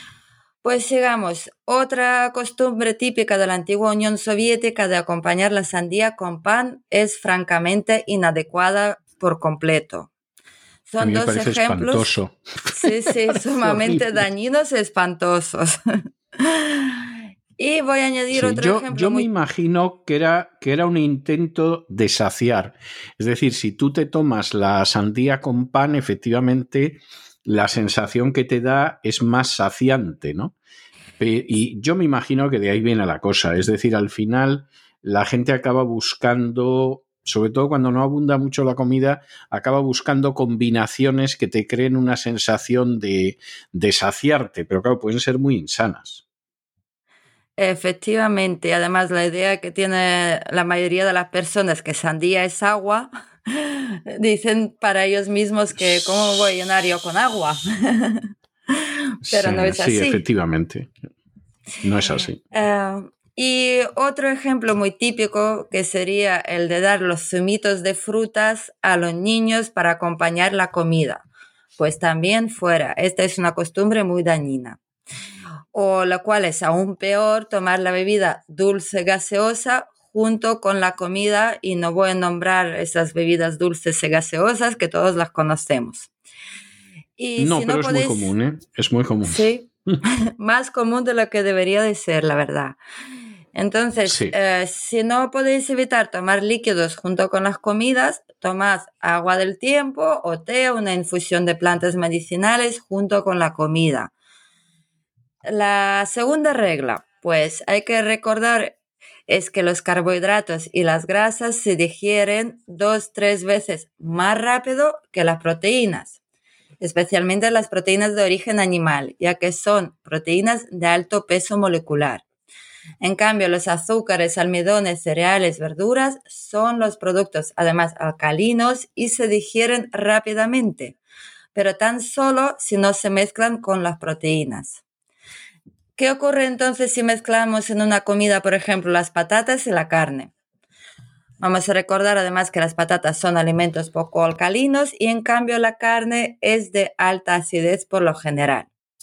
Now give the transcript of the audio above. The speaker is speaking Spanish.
Pues sigamos, otra costumbre típica de la antigua Unión Soviética de acompañar la sandía con pan es francamente inadecuada por completo. Son dos ejemplos. Sí, sí, sumamente dañinos y espantosos. Y voy a añadir otro yo, ejemplo. Yo me imagino que era, que era un intento de saciar. Es decir, si tú te tomas la sandía con pan, efectivamente la sensación que te da es más saciante, ¿no? Y yo me imagino que de ahí viene la cosa. Es decir, al final la gente acaba buscando, sobre todo cuando no abunda mucho la comida, acaba buscando combinaciones que te creen una sensación de, de saciarte, pero claro, pueden ser muy insanas. Efectivamente, además la idea que tiene la mayoría de las personas que sandía es agua, dicen para ellos mismos que cómo voy a llenar yo con agua. Pero no es así. Sí, efectivamente. No es así. Eh, y otro ejemplo muy típico que sería el de dar los zumitos de frutas a los niños para acompañar la comida. Pues también fuera. Esta es una costumbre muy dañina o la cual es aún peor tomar la bebida dulce gaseosa junto con la comida y no voy a nombrar esas bebidas dulces y gaseosas que todos las conocemos. Y no, pero es muy común, ¿eh? Es muy común. Sí, más común de lo que debería de ser, la verdad. Entonces, eh, si no podéis evitar tomar líquidos junto con las comidas, tomad agua del tiempo o té o una infusión de plantas medicinales junto con la comida. La segunda regla, pues hay que recordar es que los carbohidratos y las grasas se digieren dos, tres veces más rápido que las proteínas, especialmente las proteínas de origen animal, ya que son proteínas de alto peso molecular. En cambio, los azúcares, almidones, cereales, verduras son los productos además alcalinos y se digieren rápidamente, pero tan solo si no se mezclan con las proteínas. ¿Qué ocurre entonces si mezclamos en una comida, por ejemplo, las patatas y la carne? Vamos a recordar además que las patatas son alimentos poco alcalinos y en cambio la carne es de alta acidez por lo general.